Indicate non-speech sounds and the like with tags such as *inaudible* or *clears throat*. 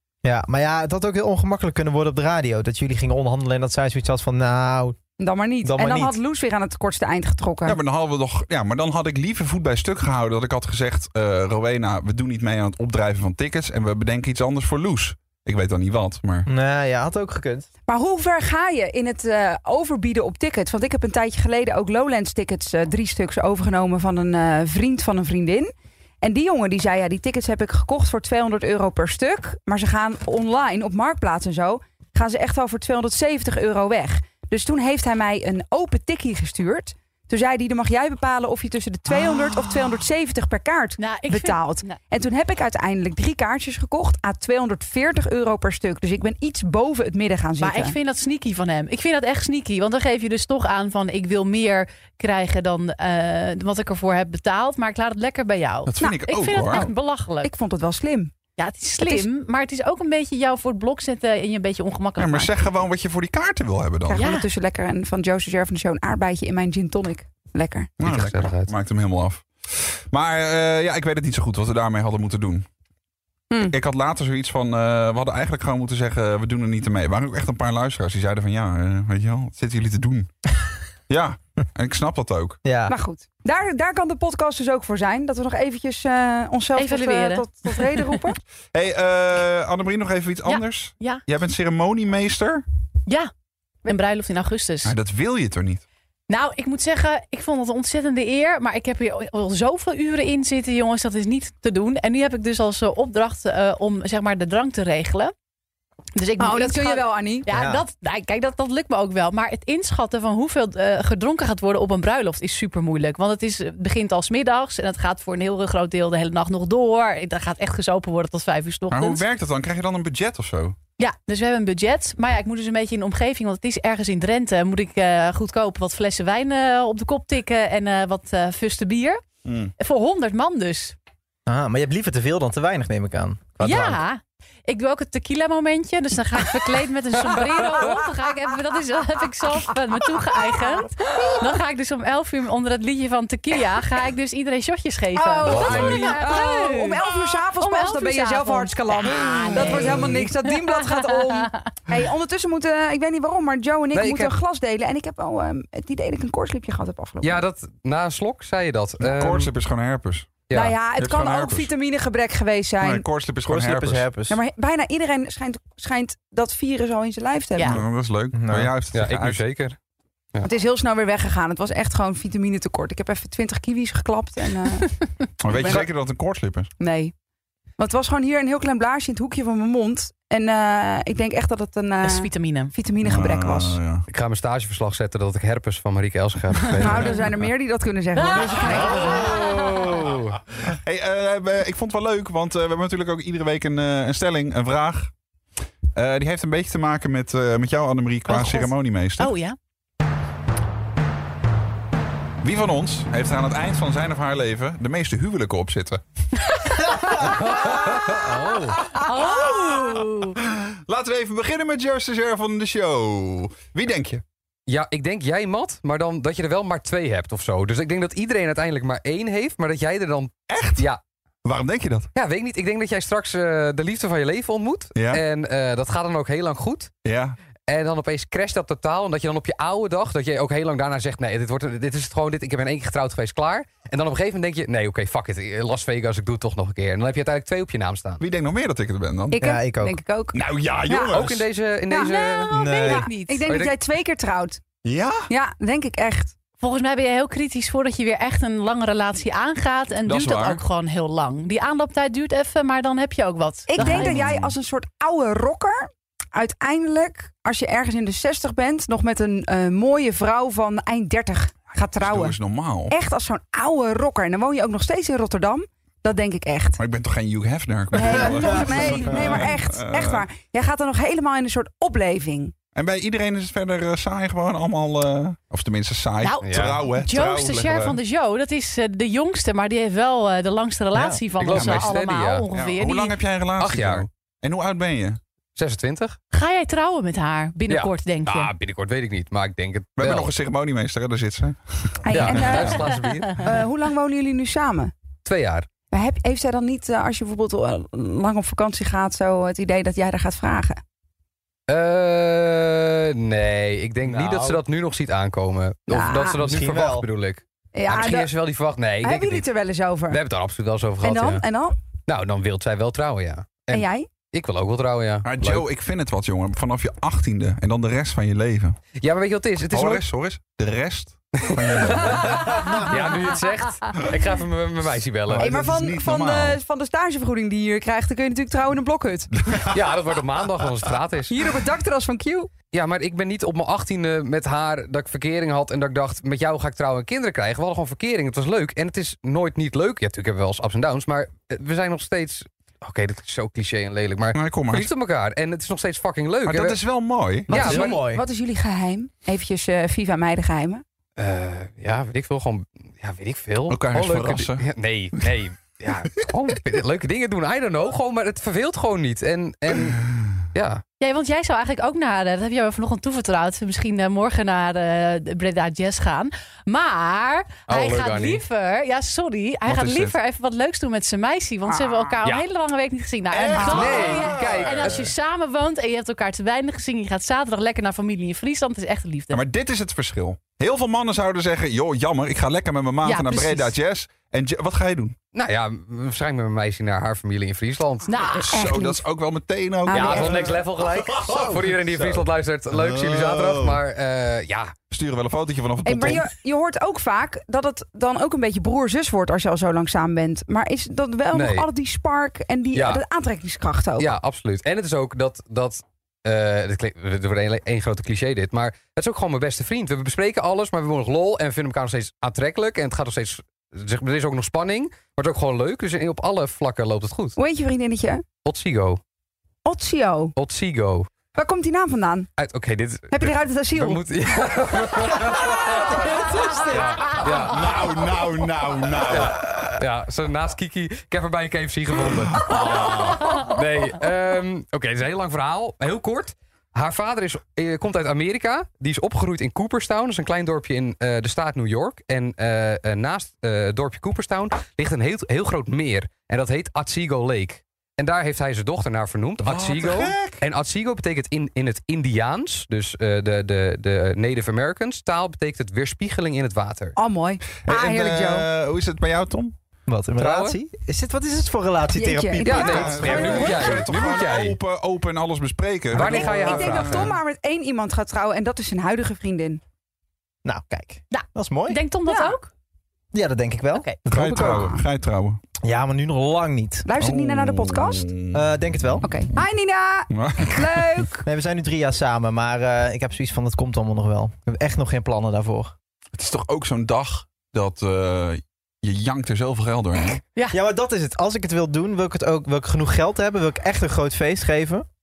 Ja, maar ja, het had ook heel ongemakkelijk kunnen worden op de radio. Dat jullie gingen onderhandelen en dat zij zoiets had van, nou... Dan maar niet. Dan maar en dan niet. had Loes weer aan het kortste eind getrokken. Ja, maar dan, hadden we nog, ja, maar dan had ik liever voet bij stuk gehouden. Dat ik had gezegd, eh, Rowena, we doen niet mee aan het opdrijven van tickets. En we bedenken iets anders voor Loes. Ik weet dan niet wat, maar... Nou ja, had ook gekund. Maar hoe ver ga je in het eh, overbieden op tickets? Want ik heb een tijdje geleden ook Lowlands tickets, eh, drie stuks, overgenomen van een eh, vriend van een vriendin. En die jongen die zei, ja, die tickets heb ik gekocht voor 200 euro per stuk. Maar ze gaan online, op Marktplaats en zo, gaan ze echt wel voor 270 euro weg. Dus toen heeft hij mij een open tikkie gestuurd. Toen zei hij, dan mag jij bepalen of je tussen de 200 of 270 per kaart Nou, ik vind- betaalt. Nou, En toen heb ik uiteindelijk drie kaartjes gekocht à 240 euro per stuk. Dus ik ben iets boven het midden gaan zitten. maar ik vind dat sneaky van hem. Ik vind dat echt sneaky. Want dan geef je dus toch aan van ik wil meer krijgen dan eh, wat ik ervoor heb betaald. Maar ik laat het lekker bij jou. Dat vind Nou, ik, ik ook vind hoor. dat echt belachelijk. Ik vond het wel slim. ja, het is Het is- slim. Maar het is ook een beetje jou voor het blok zetten en je een beetje Ja, ongemakkelijk maar maken. zeg gewoon wat je voor die kaarten wil hebben dan. Nou, Ik krijg Ja. ondertussen lekker een, van Joseph Jerv van de Show een aardbeidje in mijn gin tonic. Lekker. Nou, Ziet er gezellig uit. Maakt hem helemaal af. Maar eh, ja, ik weet het niet zo goed wat we daarmee hadden moeten doen. Hm. Ik had later zoiets van, eh, we hadden eigenlijk gewoon moeten zeggen, we doen er niet aan mee. Er waren ook echt een paar luisteraars die zeiden van, ja, eh, weet je wel, wat zitten jullie te *laughs* doen? ja, en ik snap dat ook. Ja. Maar goed, daar, daar kan de podcast dus ook voor zijn. Dat we nog eventjes eh, onszelf tot, eh, Evalueren. Oh, tot, tot reden *laughs* roepen. hey, eh Annemarie, nog even iets Ja. anders. Ja. Jij bent ceremoniemeester. Ja, een bruiloft in augustus. Maar dat wil je toch niet? Nou, ik moet zeggen, ik vond het een ontzettende eer. Maar ik heb hier al zoveel uren in zitten, jongens. Dat is niet te doen. En nu heb ik dus als eh, opdracht eh, om zeg maar de drank te regelen. Dus ik moet Oh, dat kun je inschatten- wel, Annie. Ja, Ja. Dat, nou, kijk, dat, dat lukt me ook wel. Maar het inschatten van hoeveel eh, gedronken gaat worden op een bruiloft is super moeilijk. Want het is, het begint al 's middags en het gaat voor een heel groot deel de hele nacht nog door. Er gaat echt gezopen worden tot vijf uur 's Maar hoe ochtends. werkt dat dan? Krijg je dan een budget of zo? Ja, dus we hebben een budget. Maar ja, ik moet dus een beetje in de omgeving, want het is ergens in Drenthe. Moet ik eh, goedkoop wat flessen wijn eh, op de kop tikken en eh, wat eh fuste bier. Hmm. Voor 100 man dus. Ah, maar je hebt liever te veel dan te weinig, neem ik aan. Qua ja. drank. Ik doe ook het tequila momentje. Dus dan ga ik verkleed met een sombrero op. Dan ga ik even, dat, is, dat heb ik zelf eh, me toegeëigend. Dan ga ik dus om 11 uur onder het liedje van tequila... ga ik dus iedereen shotjes geven. Oh, dat vond ik Annie. echt leuk. Oh, om 11 uur s'avonds Om pas, 11 dan uur ben je zelf s'avonds. hartstikke lam. Dat wordt helemaal niks. Dat dienblad gaat om. Hey, ondertussen moeten, ik weet niet waarom, maar Joe en ik Nee, ik moeten heb- een glas delen. En ik heb al ehm, het idee dat ik een koortslipje gehad heb afgelopen. Ja, dat, na een slok zei je dat. Ehm, koortslip is gewoon herpes. ja. Nou ja, hebt het kan gewoon ook herpes. vitaminegebrek geweest zijn. Nee, koortslip is gewoon Koortslip herpes. is herpes. Ja, maar bijna iedereen schijnt, schijnt dat virus al in zijn lijf te hebben. Ja. Nou, dat is leuk. Nou. Maar jij heeft het ja, zich ik nu uit. zeker. Het is heel snel weer weggegaan. Het was echt gewoon vitamine tekort. Ik heb even 20 kiwis geklapt. En, eh, Maar weet je Ik ben- zeker dat het een koortslip is? nee. Want het was gewoon hier een heel klein blaasje in het hoekje van mijn mond. En eh, ik denk echt dat het een eh, Dat is vitamine. vitaminegebrek was. Ah, ja. Ik ga mijn stageverslag zetten dat ik herpes van Marieke Elsinga heb Ah. gekregen. Nou, er zijn er meer die dat kunnen zeggen. hoor. Ah. Dus ik- Oh. Hey, eh, eh, ik vond het wel leuk, want eh, we hebben natuurlijk ook iedere week een, eh, een stelling, een vraag. Eh, die heeft een beetje te maken met, eh, met jou, Annemarie, qua Oh, God. ceremoniemeester. Oh ja? Wie van ons heeft er aan het eind van zijn of haar leven de meeste huwelijken op zitten? Ah, Oh! Laten we even beginnen met Joost de Ger van de show. Wie denk je? Ja, ik denk jij, Matt, maar dan dat je er wel maar twee hebt of zo. Dus ik denk dat iedereen uiteindelijk maar één heeft, maar dat jij er dan... Echt? Ja, Waarom denk je dat? ja weet ik niet. Ik denk dat jij straks eh, de liefde van je leven ontmoet. Ja. En eh, dat gaat dan ook heel lang goed. Ja. En dan opeens crasht dat totaal. En dat je dan op je oude dag, dat je ook heel lang daarna zegt... nee, dit, wordt, dit is het gewoon, dit, ik ben één keer getrouwd geweest, klaar. En dan op een gegeven moment denk je... nee, oké, fuck it, eh, Las Vegas, ik doe het toch nog een keer. En dan heb je uiteindelijk twee op je naam staan. Wie denkt nog meer dat ik het ben dan? Ik, Ja, heb- ik ook. Denk ik ook. Nou ja, Ja, jongens. Ook in deze... In Ja. deze... Eh, Nou, Nee. weet Ja, ik Ik niet. Oh, denk dat je jij denkt- twee keer trouwt. Ja? Ja, denk ik echt. Volgens mij ben je heel kritisch voordat je weer echt een lange relatie aangaat. En Dat is duurt dat waar. ook gewoon heel lang. Die aanlooptijd duurt even, maar dan heb je ook wat. Ik Dan ga denk je dat niet. jij als een soort oude rocker uiteindelijk, als je ergens in de 60 bent, nog met een eh, mooie vrouw van eind 30 gaat Dat trouwen. is normaal. Echt als zo'n oude rocker. En dan woon je ook nog steeds in Rotterdam. Dat denk ik echt. Maar ik ben toch geen Hugh Hefner? Ik ben Nee, wel- Eh, dat- nee, nee, maar eh, echt. Echt waar. Jij gaat dan nog helemaal in een soort opleving. En bij iedereen is het verder eh, saai gewoon allemaal... eh, of tenminste saai. Nou, Trouwen. trouw, hè? Trouw Joost, de leggen share we. van de show, dat is eh, de jongste, maar die heeft wel eh, de langste relatie van ik loop ons bij Steady, allemaal ja. Ja, ongeveer. hoe Die- lang heb jij een relatie? Acht jaar. nou? En hoe oud ben je? 26? Ga jij trouwen met haar binnenkort, denk je? Ah, binnenkort weet ik niet, maar ik denk het We hebben wel. nog een ceremoniemeester, hè? daar zit ze. Hey, Ja, en Ah, eh, thuis glazen bier. eh, hoe lang wonen jullie nu samen? Twee jaar. Maar Heb, heeft zij dan niet, eh, als je bijvoorbeeld eh, lang op vakantie gaat, zo het idee dat jij daar gaat vragen? Eh, nee, ik denk Nou. niet dat ze dat nu nog ziet aankomen. Of Nou, dat ze dat nu misschien verwacht, wel. bedoel ik. Ja, Ja, misschien dat- heeft ze wel die verwacht. Nee, ik denk hebben het jullie het niet. er wel eens over? We hebben het er absoluut wel eens over en gehad, dan? ja. En dan? Nou, dan wil zij wel trouwen, ja. En- En jij? Ik wil ook wel trouwen, ja. Maar Leuk. Joe, ik vind het wat, jongen. Vanaf je achttiende en dan de rest van je leven. Ja, maar weet je wat het is? Het is hoor, nooit... eens, hoor eens. De rest van je leven. *laughs* Ja, nu je het *laughs* zegt. Ik ga even mijn mijn meisje Hey, bellen. Hey, maar dat is van, niet van, normaal. de, van de stagevergoeding die je hier krijgt, dan kun je natuurlijk trouwen in een blokhut. *laughs* Ja, dat wordt op maandag, want het gratis. Hier op het dakterras van Q. Ja, maar ik ben niet op mijn achttiende met haar dat ik verkering had... en dat ik dacht, met jou ga ik trouwen en kinderen krijgen. We hadden gewoon verkering, het was leuk. En het is nooit niet leuk. Ja, natuurlijk hebben we wel eens ups en downs, maar eh, we zijn nog steeds... Oké, dat is zo cliché en lelijk, maar... Maar kom maar. Verliefd op elkaar. En het is nog steeds fucking leuk. Maar En dat we- is wel mooi. Ja, is maar- heel mooi. Wat is jullie geheim? Eventjes eh Viva meiden geheimen. Eh, ja, weet ik veel. Gewoon, ja, weet ik veel. Elkaar Gewoon eens leuke di- verrassen. Ja, nee, nee. *clears throat* *laughs* Ja, gewoon leuke dingen doen. I don't know. Gewoon, maar het verveelt gewoon niet. En, en ja, Ja, want jij zou eigenlijk ook naar, eh, dat heb je me vanochtend toevertrouwd, misschien eh, morgen naar eh, de Breda Jazz gaan. Maar hij leuk, gaat Annie. liever, ja sorry, hij Oh, Wat gaat is liever even wat leuks doen met zijn meisje. Want ze hebben Ah. elkaar Ja. al een hele lange week niet gezien. Nou, en Echt? dan- Nee, kijk. En Eh. als je samen woont en je hebt elkaar te weinig gezien, je gaat zaterdag lekker naar familie in Friesland, het is echt liefde. Ja, maar dit is het verschil. Heel veel mannen zouden zeggen: joh, jammer, ik ga lekker met mijn maat Ja, naar precies. Breda Jazz. En Ja- wat ga je doen? Nou ja, waarschijnlijk met een meisje naar haar familie in Friesland. Nou, echt Zo, lief. dat is ook wel meteen ook. Ah, nee, Ja, dat echt. is next *laughs* level gelijk. *laughs* Voor iedereen die in Friesland luistert, leuk, zie jullie Oh. zaterdag. Maar eh, ja, We sturen wel een fotootje vanaf het Hey, ponton. maar je, je hoort ook vaak dat het dan ook een beetje broer-zus wordt als je al zo lang samen bent. Maar is dat wel Nee. nog altijd die spark en die Ja. de aantrekkingskracht ook? ja, absoluut. En het is ook dat... dat eh dat klinkt- het wordt één- één grote cliché dit, maar het is ook gewoon mijn beste vriend. We bespreken alles, maar we hebben nog lol en we vinden elkaar nog steeds aantrekkelijk. En het gaat nog steeds, zeg, maar, er is ook nog spanning, maar het is ook gewoon leuk. Dus op alle vlakken loopt het goed. Hoe heet je vriendinnetje? Otsigo. Otsio. Otsigo. Waar komt die naam vandaan? Uit- Oké, dit... Heb je eruit het asiel? We moeten... *laughs* Ja. Ja, *laughs* ja, Nou, nou, nou, nou. ja, zo naast Kiki. Ik heb er bij een KFC gevonden. Oh. Nee, ehm, oké, het is een heel lang verhaal. Heel kort. Haar vader is, eh, komt uit Amerika. Die is opgegroeid in Cooperstown. Dat is een klein dorpje in eh, de staat New York. En eh, eh, naast eh, het dorpje Cooperstown ligt een heel, heel groot meer. En dat heet Otsego Lake. En daar heeft hij zijn dochter naar vernoemd, Otsego. En Otsego betekent in, in het Indiaans, dus eh, de, de, de Native Americans taal, betekent het weerspiegeling in het water. Oh, mooi. *laughs* Ah, En, eh, heerlijk, Joe. Hoe is het bij jou, Tom? Wat, een Trouwen? relatie? Is dit, wat is het voor relatietherapie? Jeetje, ik Ja, Ja, nee, ja, het is- ja, eh, ja, nu moet jij. Nu moet Gewoon jij. Open, open en alles bespreken. Wanneer ga je haar Ik denk dat vragen? Tom maar met één iemand gaat trouwen en dat is zijn huidige vriendin. Nou, kijk. Ja. Dat is mooi. Denkt Tom dat Ja. ook? Ja, dat denk ik wel. Oké. Dat Ga je hoop ik ook. trouwen? Ga je trouwen? Ja, maar nu nog lang niet. Luistert Nina Oh. naar de podcast? Oh. Eh, denk het wel. Oké. Hi Nina! *laughs* Leuk! Nee, we zijn nu drie jaar samen, maar eh, ik heb zoiets van, dat komt allemaal nog wel. Ik heb echt nog geen plannen daarvoor. Het is toch ook zo'n dag dat eh, je jankt er zoveel geld doorheen. Ja, maar dat is het. Als ik het wil doen, wil ik het ook, wil ik genoeg geld hebben, wil ik echt een groot feest geven.